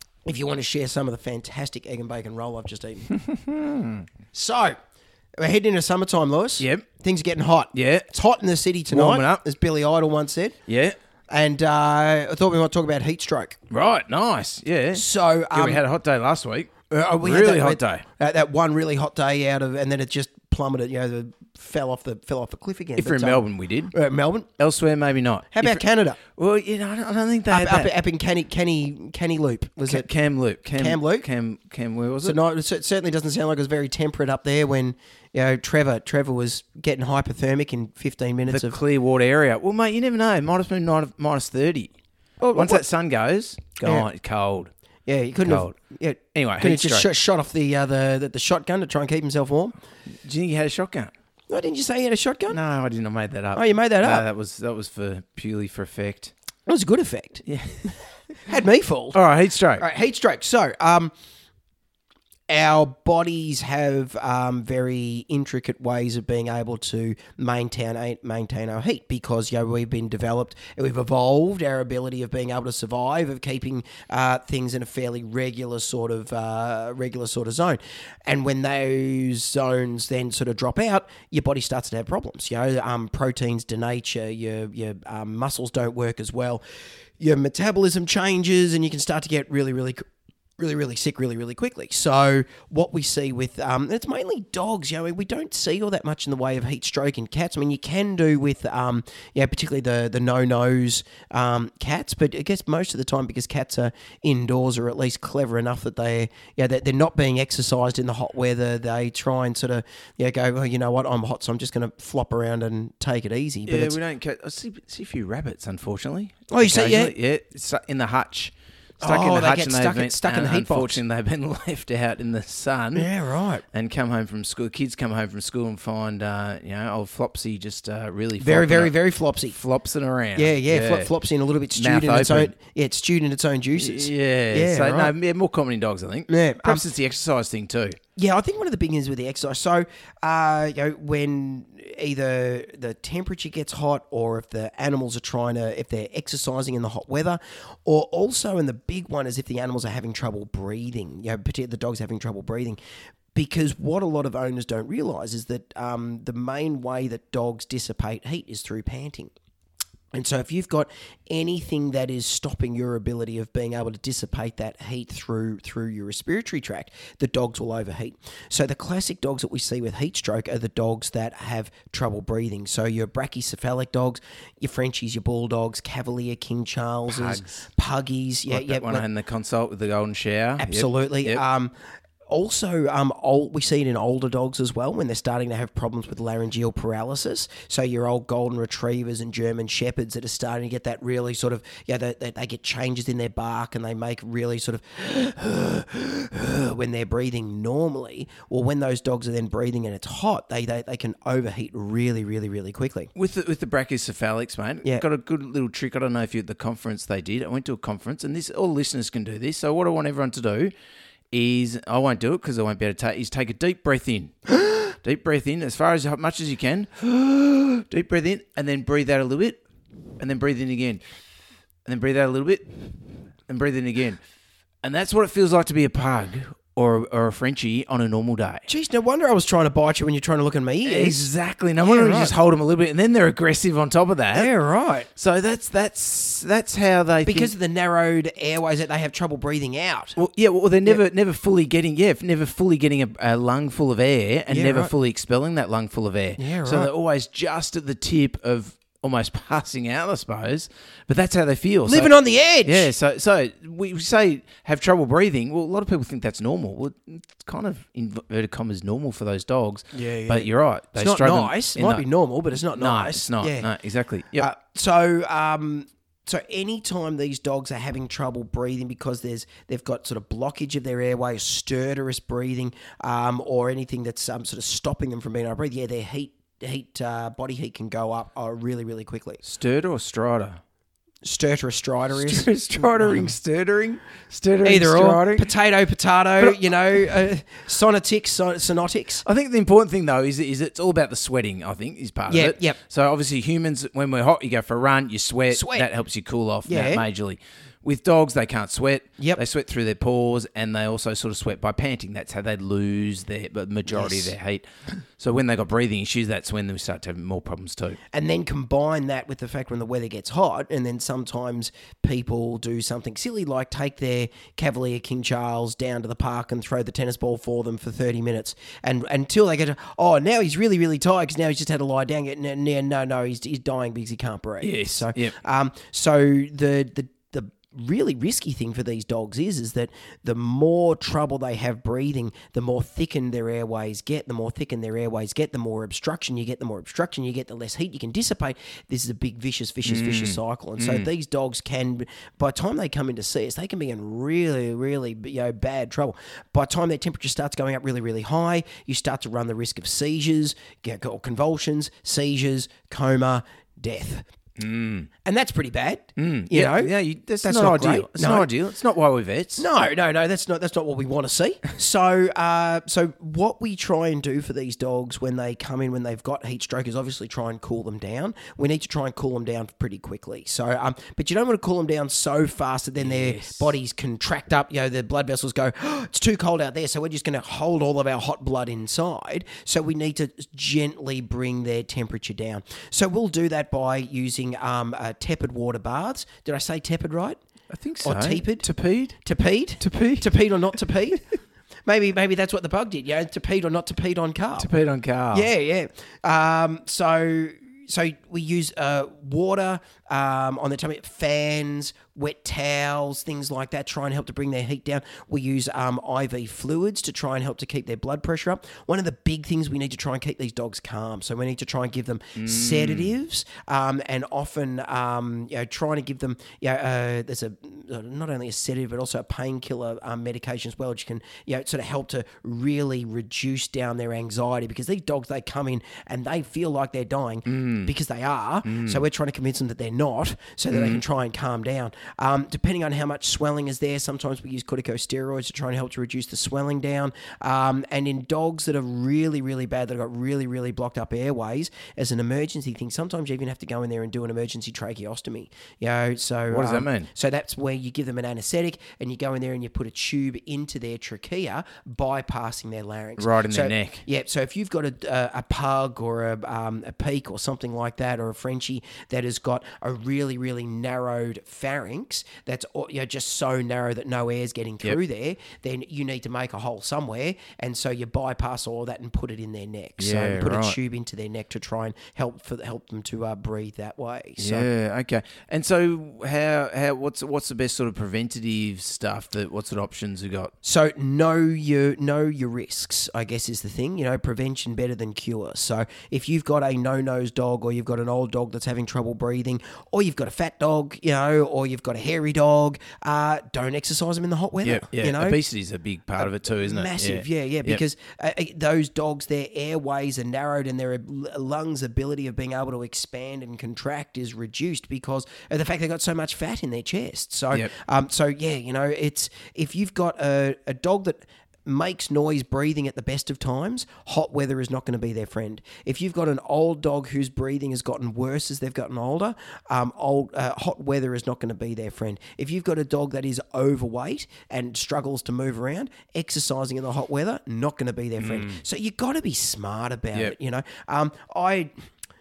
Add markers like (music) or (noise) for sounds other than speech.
if you want to share some of the fantastic egg and bacon roll I've just eaten. (laughs) so, we're heading into summertime, Lewis. Yep. Things are getting hot. (laughs) Yeah. It's hot in the city tonight, Warming up. as Billy Idol once said. Yeah. And uh, I thought we might talk about heat stroke. Right. Nice. Yeah. So Yeah, um, we had a hot day last week. uh, we had really that- hot day. uh, that one really hot day out of, and then it just plummeted. You know, the, fell off the fell off a cliff again. If we're in But, um, Melbourne, we did. uh, Melbourne. Elsewhere, maybe not. How If about it- Canada? Well, you know, I don't, I don't think they had Up, that. up, up in Canny Canny Canny Loop was Ca- it? Cam Loop. Cam, Cam Loop? Cam, Cam, where was So it? no, it cer- certainly doesn't sound like it was very temperate up there when you know Trevor Trevor was getting hypothermic in fifteen minutes the of Clearwater area. Well, mate, you never know. It might have been nine- minus 30. Once that sun goes, Oh, Yeah. gone, cold. yeah he couldn't Cold. have yeah Anyway, couldn't have heat just stroke. sh- shot off the, uh, the the the shotgun to try and keep himself warm. Do you think he had a shotgun? Why didn't you say he had a shotgun? No, I didn't. I made that up. Oh, you made that no, up. That was that was for purely for effect. It was a good effect. Yeah. (laughs) Had me fooled. All right, heat stroke. All right, heat stroke. So, um, our bodies have um, very intricate ways of being able to maintain maintain our heat because you know, we've been developed, we've evolved our ability of being able to survive, of keeping uh, things in a fairly regular sort of uh, regular sort of zone. And when those zones then sort of drop out, your body starts to have problems. You know, um, proteins denature, your your um, muscles don't work as well, your metabolism changes, and you can start to get really really really, really sick really, really quickly. So what we see with um, it's mainly dogs. You know, we don't see all that much in the way of heat stroke in cats. I mean, you can do with um, yeah, particularly the the no nose um, cats, but I guess most of the time because cats are indoors or at least clever enough that they yeah that they're not being exercised in the hot weather. They try and sort of yeah go well, you know what I'm hot, so I'm just going to flop around and take it easy. But yeah, it's, we don't. Ca- I see, see a few rabbits, unfortunately. Oh, you see, yeah. Occasionally, yeah, stu- in the hutch, stuck Oh, in they the hutch, get and they've stuck in- been stuck in the and heat box. Unfortunately, they've been (laughs) left out in the sun. yeah, right. And come home from school. Kids come home from school and find, uh, you know, old Flopsy just uh, really Very, flopping very, up- very flopsy. flopsing around. Yeah, yeah, Flop, flops in a little bit stewed Mouth in its open. own. Yeah, it's stewed in its own juices. Yeah, yeah, so right. no, yeah, more common in dogs, I think. Yeah, perhaps um, it's the exercise thing too. Yeah, I think one of the big things with the exercise. So, uh, you know, when either the temperature gets hot, or if the animals are trying to, if they're exercising in the hot weather, or also, and the big one is if the animals are having trouble breathing. You know, particularly the dog's having trouble breathing. Because what a lot of owners don't realise is that um, the main way that dogs dissipate heat is through panting. And so, if you've got anything that is stopping your ability of being able to dissipate that heat through through your respiratory tract, the dogs will overheat. So, the classic dogs that we see with heat stroke are the dogs that have trouble breathing. So, your brachycephalic dogs, your Frenchies, your bulldogs, Cavalier King Charleses, puggies, yeah, yeah, that one like- in the consult with the golden shower. Absolutely. Yep. Um, also, um, old, we see it in older dogs as well when they're starting to have problems with laryngeal paralysis. So your old golden retrievers and German shepherds that are starting to get that really sort of yeah, they, they, they get changes in their bark and they make really sort of (sighs) when they're breathing normally. Well, when those dogs are then breathing and it's hot, they they, they can overheat really, really, really quickly. With the, with the brachycephalics, mate, Yeah. got a good little trick. I don't know if you at the conference they did. I went to a conference, and this all listeners can do this. So what I want everyone to do is I won't do it because I won't be able to take. Is take a deep breath (gasps) in, deep breath in as far as how much as you can, deep breath in, and then breathe out a little bit, and then breathe in again, and then breathe out a little bit, and breathe in again, and that's what it feels like to be a pug or or a Frenchie on a normal day. Jeez, no wonder I was trying to bite you when you're trying to look at me. Exactly. No wonder we right. just hold them a little bit, and then they're aggressive on top of that. Yeah, right. So that's that's that's how they Because think, of the narrowed airways that they have trouble breathing out. well, yeah well they're never never fully getting yeah never fully getting a, a lung full of air and Yeah, never right. fully expelling that lung full of air Yeah, so right. they're always just at the tip of almost (laughs) passing out I suppose but that's how they feel So- Living on the edge. yeah so so we we say have trouble breathing well a lot of people think that's normal well it's kind of inverted commas normal for those dogs Yeah, yeah. but you're right they It's not struggle nice. It Yeah, might no. be normal, but it's not no nice. it's not Yeah. no exactly yeah Uh, so, um, so anytime these dogs are having trouble breathing because there's they've got sort of blockage of their airway, stertorous breathing, um, or anything that's um, sort of stopping them from being able to breathe, yeah, their heat heat uh, body heat can go up uh, really really quickly. stirred or strider Stertorous stridor (laughs) is (laughs) Stuttering, stuttering, stuttering, either or stuttering. potato potato. you know, uh, sonotics, son- sonotics. I think the important thing though is is it's all about the sweating. I think is part Yep, of it. yep. So obviously humans, when we're hot, you go for a run, you sweat. Sweat. That helps you cool off. Yeah. Yeah. majorly. With dogs, they can't sweat. Yep. They sweat through their paws, and they also sort of sweat by panting. That's how they lose their the majority of Yes. their heat. So when they got breathing issues, that's when we start to have more problems too. and then combine that with the fact when the weather gets hot, and then sometimes people do something silly like take their Cavalier King Charles down to the park and throw the tennis ball for them for thirty minutes, and until they get to, oh now he's really really tired because now he's just had to lie down. No no no, no he's, he's dying because he can't breathe. Yes, so yep. um so the the the really risky thing for these dogs is is that the more trouble they have breathing the more thickened their airways get the more thickened their airways get the more obstruction you get the more obstruction you get the less heat you can dissipate this is a big vicious vicious vicious Mm. cycle and so these dogs can by the time they come in to see us they can be in really really you know bad trouble by the time their temperature starts going up really really high you start to run the risk of seizures get or convulsions seizures coma death and that's pretty bad. You know, Mm. yeah, you, that's, That's not, not ideal. great. It's No. not ideal. It's not why we're vets. no, no, no. That's not that's not what we want to see. So, uh, so what we try and do for these dogs when they come in when they've got heat stroke is obviously try and cool them down. We need to try and cool them down pretty quickly. So, um, but you don't want to cool them down so fast that then their bodies contract up. You know, their blood vessels go. (gasps) "Oh, it's too cold out there, so we're just going to hold all of our hot blood inside. So we need to gently bring their temperature down. So we'll do that by using um, uh, tepid water baths. Did I say tepid right? I think so. Or tapered? Tapeed? To peed? To pee? To peed or not to peed? maybe maybe that's what the bug did. You know, to peed or not to peed on carp. Tapeed on car. Yeah, yeah. Um, so so we use uh, water um, on the tummy, fans, wet towels, things like that, try and help to bring their heat down. We use um, IV fluids to try and help to keep their blood pressure up. One of the big things we need to try and keep these dogs calm. So we need to try and give them sedatives um, and often um, you know trying to give them you know, uh, there's a not only a sedative but also a painkiller um, medication as well, which can you know sort of help to really reduce down their anxiety because these dogs they come in and they feel like they're dying Mm. because they are. So we're trying to convince them that they're not, so that they Mm. can try and calm down. Um, depending on how much swelling is there, sometimes we use corticosteroids to try and help to reduce the swelling down. Um, and in dogs that are really really bad, that have got really really blocked up airways, as an emergency thing, sometimes you even have to go in there and do an emergency tracheostomy. You know, so um, What does that mean? so that's where you give them an anaesthetic and you go in there and you put a tube into their trachea, bypassing their larynx. Right in their So- neck. Yeah. So if you've got a, a, a pug or a, um, a peak or something like that, or a Frenchie that has got a really, really narrowed pharynx that's all- you know, just so narrow that no air's getting through there, then you need to make a hole somewhere. And so you bypass all that and put it in their neck. Yeah, so put right. a tube into their neck to try and help for, help them to uh, breathe that way. So Yeah. Okay. And so, how how what's what's the best sort of preventative stuff that what sort of options we got? So know your know your risks, I guess is the thing. You know, prevention better than cure. So if you've got a no nose dog, or you've got an old dog that's having trouble breathing, or you've got a fat dog, you know, or you've got a hairy dog, uh, don't exercise them in the hot weather. Yeah. You know, Obesity is a big part of it too, isn't it? Massive, yeah, yeah, because uh, uh, those dogs, their airways are narrowed and their ab- lungs' ability of being able to expand and contract is reduced because of the fact they've got so much fat in their chest. So, Yep. um, so yeah, you know, it's if you've got a, a dog that makes noise breathing at the best of times hot weather is not going to be their friend if you've got an old dog whose breathing has gotten worse as they've gotten older um, old uh, hot weather is not going to be their friend if you've got a dog that is overweight and struggles to move around exercising in the hot weather not going to be their friend so you got to be smart about Yep. it you know um, i